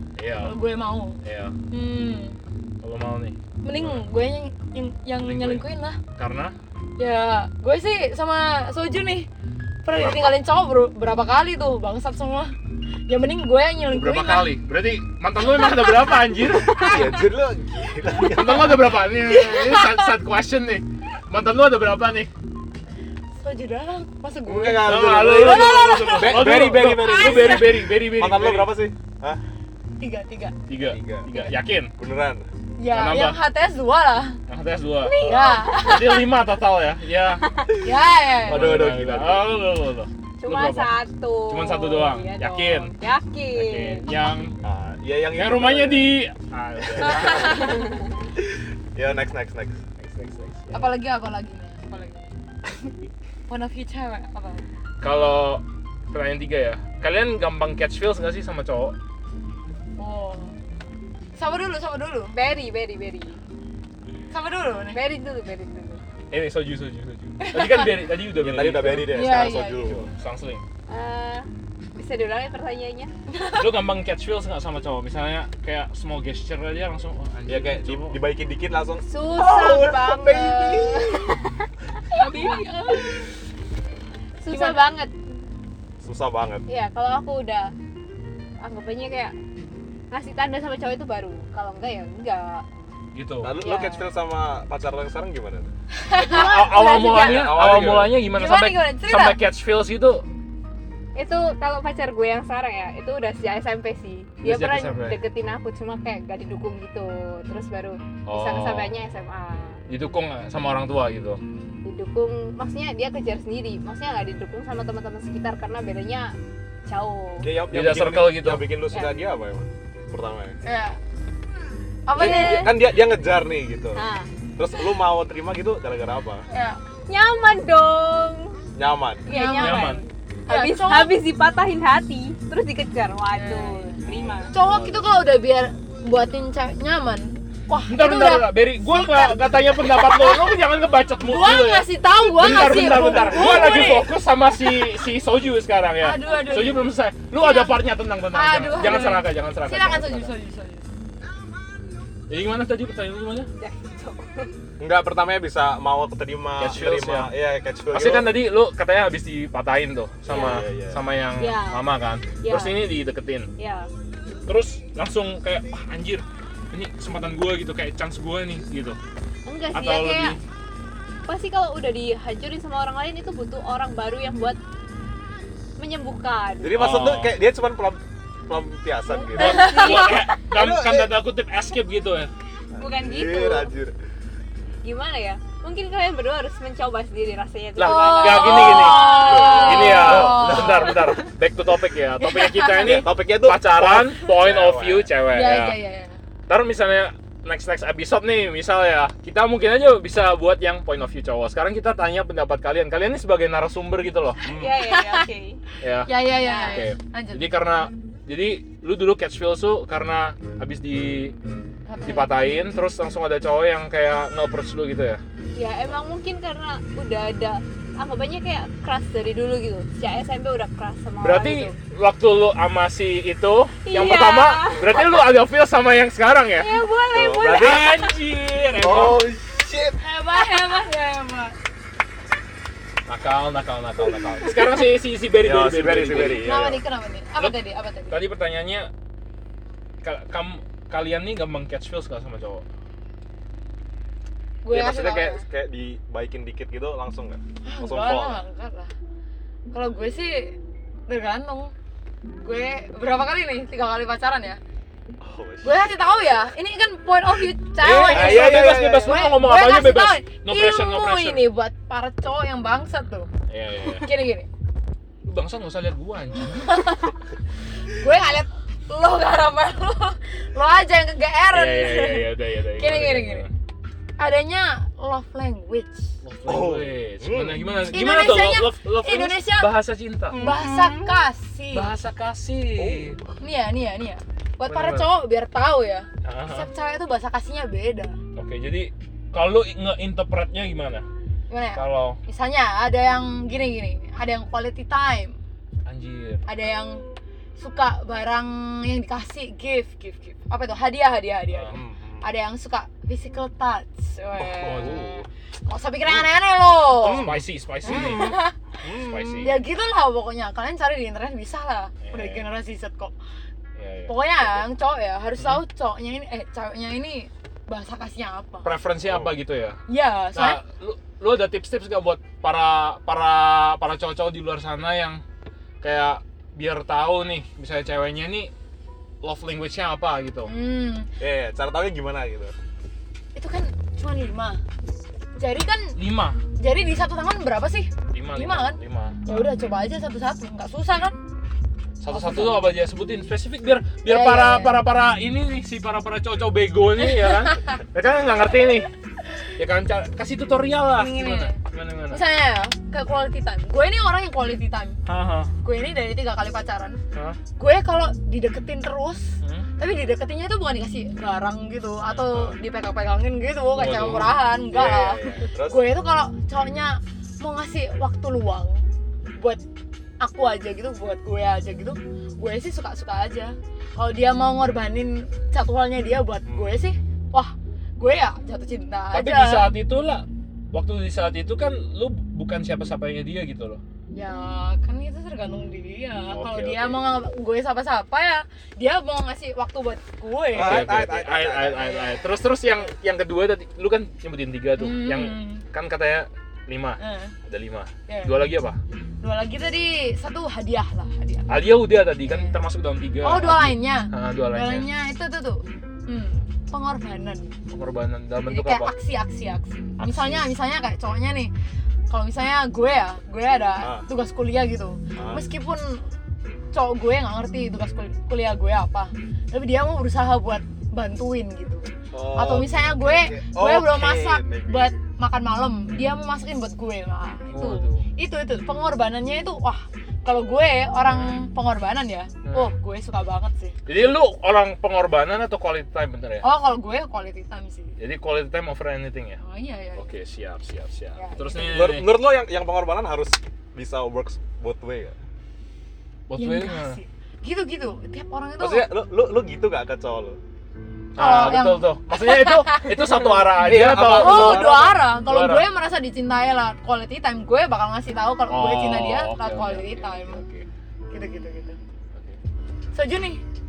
Kalau iya gue mau. iya Hmm. kalau mau nih Hmm. Mending gue yang yang, yang Selingkuhin. nyelingkuin lah. karena Ya, gue sih sama Soju nih pernah ditinggalin cowok bro- berapa kali tuh bangsat semua. Ya mending gue yang nyelingkuin berapa lah. kali berarti mantan lu emang ada berapa anjir Iya, jadi lu gila. mantan lu ada berapa ini, ini sad, sad question nih mantan lu ada berapa nih Baju dong, masa gue? Enggak, enggak. Sama lu, lu, lu, lu, lu, lu. Be- Oh, dulu, beri, beri, beri. lu, Lu beri, beri, beri, beri. Mantan lo beri. berapa sih? Hah? Tiga, tiga Tiga. Tiga. Tiga. Yakin? Beneran? Ya, Nambah. yang HTS dua lah Yang HTS dua. Ya, Jadi lima total ya? Ya. ya, ya Aduh, aduh, gila. Oh, lu, lu, lu, lu. Cuma Lu berapa? satu. Cuman satu doang? Iya Yakin? dong. Yakin. Yakin. Yang Ah, ya yang yang itu. rumahnya di ah, udah. Ya next next next. Next, next, next. ya. Apalagi, apalagi Apalagi One of you cewek, apa? Kalau pertanyaan tiga ya, kalian gampang catch feels nggak sih sama cowok? Oh Sama dulu, sama dulu Berry, berry, berry. Sama dulu nih Berry dulu, berry dulu. Ini soju soju soju. Tadi kan beri, tadi udah Ya, beri. tadi udah beri deh, Iya, sekarang iya, soju. Sangsling. Eh, bisa diulangi pertanyaannya? Lu gampang catch feels nggak sama cowok? Misalnya kayak small gesture aja langsung. Oh, anjing, Ya kayak di- cowok. dibaikin dikit langsung. Susah Oh, baby. banget. ya. Susah Gimana? banget. Susah banget. Iya, kalau aku udah anggapannya kayak ngasih tanda sama cowok itu baru. Kalau enggak ya enggak. gitu. Lalu Iya. lo catch feel sama pacar lo yang sekarang gimana? Aw- awal Enggak juga. mulanya, Awalnya awal gimana? mulanya gimana, Gimana, sampai gimana? Cerita. sampai catch feels itu itu kalau pacar gue yang sekarang ya itu udah sejak SMP sih dia Udah sejak pernah SMP. deketin aku cuma kayak gak didukung gitu terus baru bisa Oh. kesampaiannya SMA didukung nggak sama orang tua gitu. didukung maksudnya dia kejar sendiri maksudnya nggak didukung sama teman-teman sekitar karena bedanya jauh Ya, yang, Beda circle gitu. Yang bikin lo suka Iya. dia apa emang? Pertama ya. Ya Apa Iya. nih? Kan dia dia ngejar nih gitu. nah Terus lo mau terima gitu gara-gara apa? Ya nyaman dong Nyaman. Iya, Nyaman. Nyaman. habis Ya, cowok- habis dipatahin hati terus dikejar waduh terima Cowok itu kalau udah biar buatin cewek nyaman Wah, Bentar, itu bentar, udah- bentar. Beri, gua nggak nggak tanya pendapat lo, lo jangan ngebacot mulu gua ya. ngasih tahu gua bentar, ngasih bentar, bentar. hukum Gua gua lagi nih. fokus sama si si Soju sekarang ya. Aduh, aduh, Soju aduh. belum selesai. Lu ada partnya tenang, tenang. Aduh, jangan, aduh. jangan seraka, jangan seraka. silakan jangan soju seraka. soju soju Jadi gimana tadi pertanyaan lu gimana? gitu. Enggak pertamanya bisa mau terima, Catch feels, ya. terima. Iya, catch feel. Pasti gitu. kan tadi lu katanya habis dipatahin tuh Iya, sama iya, iya. sama yang Iya. lama kan. Iya. Terus ini dideketin. ya Terus langsung kayak ah, anjir. Ini kesempatan gua gitu, kayak chance gua nih gitu. enggak sih ya Atau kayak lebih pasti kalau udah dihancurin sama orang lain itu butuh orang baru yang buat menyembuhkan Jadi maksud lo Oh. kayak dia cuma pelam pelampiasan gitu. gua kayak kan, kan eh. tanda kutip escape gitu ya. bukan gitu Anjir, anjir. gimana ya mungkin kalian berdua harus mencoba sendiri rasanya itu Lah, gimana. nggak gini gini. Gini ya, Oh. bentar bentar. Back to topic ya. Topiknya kita ini Ya, topiknya tuh pacaran point of Cewek. view Iya, cewek ya ya. ya ya ya. Ntar misalnya next next episode nih misalnya kita mungkin aja bisa buat yang point of view cowok. Sekarang kita tanya pendapat kalian. Kalian ini sebagai narasumber gitu loh. ya ya ya, oke Ya. ya ya ya ya. Oke. lanjut Jadi karena jadi lu dulu catch feel tuh karena habis di dipatahin terus langsung ada cowok yang kayak nge-approach lu gitu ya. ya emang mungkin karena udah ada anggapannya kayak keras dari dulu gitu sejak SMP udah keras sama Berarti orang gitu. waktu lu sama si itu yang Iya. pertama berarti lu agak feel sama yang sekarang Iya. ya? ya boleh Tuh, boleh berarti- Anjir. Oh shit. hebat hebat hebat Nakal, nakal, nakal, nakal. Sekarang si si si Berry, Yo, Berry, si Berry, si Berry. Iya, kenapa iya. nih kenapa nih apa Lu- tadi apa tadi Tadi pertanyaannya, ka- kam- kalian nih gampang catch feels gak sama cowok? gue ya, ngasih maksudnya tau kayak ya. kayak dibaikin dikit gitu langsung nggak? Langsung enggak fall. lah enggak lah kalau gue sih tergantung gue berapa kali nih tiga kali pacaran ya Oh, shit. gue kasih tahu ya ini kan point of view cewek iya, Eh, iya, iya, iya, bebas, iya. bebas. Lu Gue- mau ngomong gue apa aja kasih bebas. tau, No pressure, no ilmu pressure. ini buat para cowok yang bangsat tuh Iya, iya, iya. gini gini Lu bangsa gak usah liat gua anjing. gue gak liat lo gak harapan lo lo aja yang kegeeran Iya, iya, iya, iya, udah, iya, udah. Gini, gini, gini. adanya love language Love Oh. language. Gimana, gimana, gimana tuh Indonesianya- love, love language? Indonesia- Hmm. Bahasa cinta. bahasa kasih Bahasa kasih. nih ya nih ya nih ya buat para Bener-bener. cowok biar tahu ya Aha. setiap cewek tuh bahasa kasihnya beda Ah, Oke, jadi kalau lu nge-interpretnya gimana? gimana ya Kalau misalnya ada yang gini gini ada yang quality time anjir. ada yang suka barang yang dikasih gift gift gift apa itu hadiah hadiah hadiah Ah. Hmm. ada yang suka physical touch Wah. waduh. Oh, nggak usah pikir yang aneh-aneh lo Spicy, spicy nih. Spicy. Oh. ya gitu lah pokoknya kalian cari di internet bisa lah udah Iya. generasi Z kok Iya, Hmm. iya. pokoknya yang cowok ya harus tahu cowoknya ini eh cowoknya ini bahasa kasihnya apa preferensinya Oh. apa gitu ya ya soalnya nah lu, lu ada tips-tips gak buat para para para cowok-cowok di luar sana yang kayak biar tahu nih misalnya ceweknya nih love language-nya apa gitu hmm, Iya, iya, cara taunya gimana gitu. itu kan cuma lima jari kan lima jari di satu tangan berapa sih lima Lima kan? lima ya udah coba aja satu-satu nggak susah kan satu-satu tuh apa aja sebutin spesifik biar biar Ya, ya, para ya. para para ini nih si para para cowok-cowok bego nih ya kan mereka kan nggak ngerti nih ya kan ca- kasih tutorial lah Gini, gimana gini. gimana gimana misalnya ya, ke quality time gue ini orang yang quality time Haha. gue ini dari tiga kali pacaran Hah? gue kalau dideketin terus Hmm? tapi dideketinnya itu bukan dikasih garang gitu atau Hmm. dipegang-pegangin gitu kayak cewek Waduh. murahan enggak Iya, iya, lah iya. Terus gue itu kalau cowoknya mau ngasih waktu luang buat aku aja gitu buat gue aja gitu gue sih suka-suka aja kalau dia mau ngorbanin satu halnya dia buat gue sih wah gue ya jatuh cinta Hmm. tapi aja di saat itu lah waktu di saat itu kan lu bukan siapa-siapanya dia gitu loh ya kan itu tergantung dia Oke, kalau dia oke. mau nggak gue sapa-sapa ya dia mau ngasih waktu buat gue Ah, Ait, Oke, oke, ait, oke. ait, Ait, ait, ait, ait, ait. terus terus yang yang kedua tadi lu kan nyebutin tiga tuh Hmm. yang kan katanya lima Eh, ada lima ya. dua lagi apa dua lagi tadi satu hadiah lah hadiah Alia udah tadi kan Iya. termasuk dalam tiga oh dua lainnya Ah, dua dua lainnya lainnya itu tuh tuh hmm, pengorbanan pengorbanan dalam jadi bentuk kayak apa aksi aksi aksi misalnya misalnya kayak cowoknya nih kalau misalnya gue ya gue ada Ah. tugas kuliah gitu Ah. meskipun cowok gue nggak ngerti tugas kul- kuliah gue apa tapi dia mau berusaha buat bantuin gitu Oh, atau misalnya gue oke. gue belum Oke, masak maybe. buat makan malam dia mau masakin buat gue lah itu Waduh. itu itu pengorbanannya itu wah kalau gue orang pengorbanan ya Hmm. oh gue suka banget sih jadi lu orang pengorbanan atau quality time bener ya oh kalau gue quality time sih jadi quality time over anything ya oh iya iya oke siap siap siap Ya, terus gitu. nih Menurut, menurut lo yang yang pengorbanan harus bisa works both way gak? buat Ya gue enggak gimana? sih. gitu-gitu Gitu, tiap orang itu Maksudnya lo, lo, lo gitu gak ke cowok lo? ah Kalau Oh, yang- betul tuh maksudnya itu itu satu arah Iya, aja atau apa- oh Dua dua arah. arah kalau eh, Dua arah. gue merasa dicintai lah quality time gue bakal ngasih tahu kalau gue cinta dia Oh, oke, lewat oke, quality oke, time oke, oke. gitu-gitu gitu Oke. Soju nih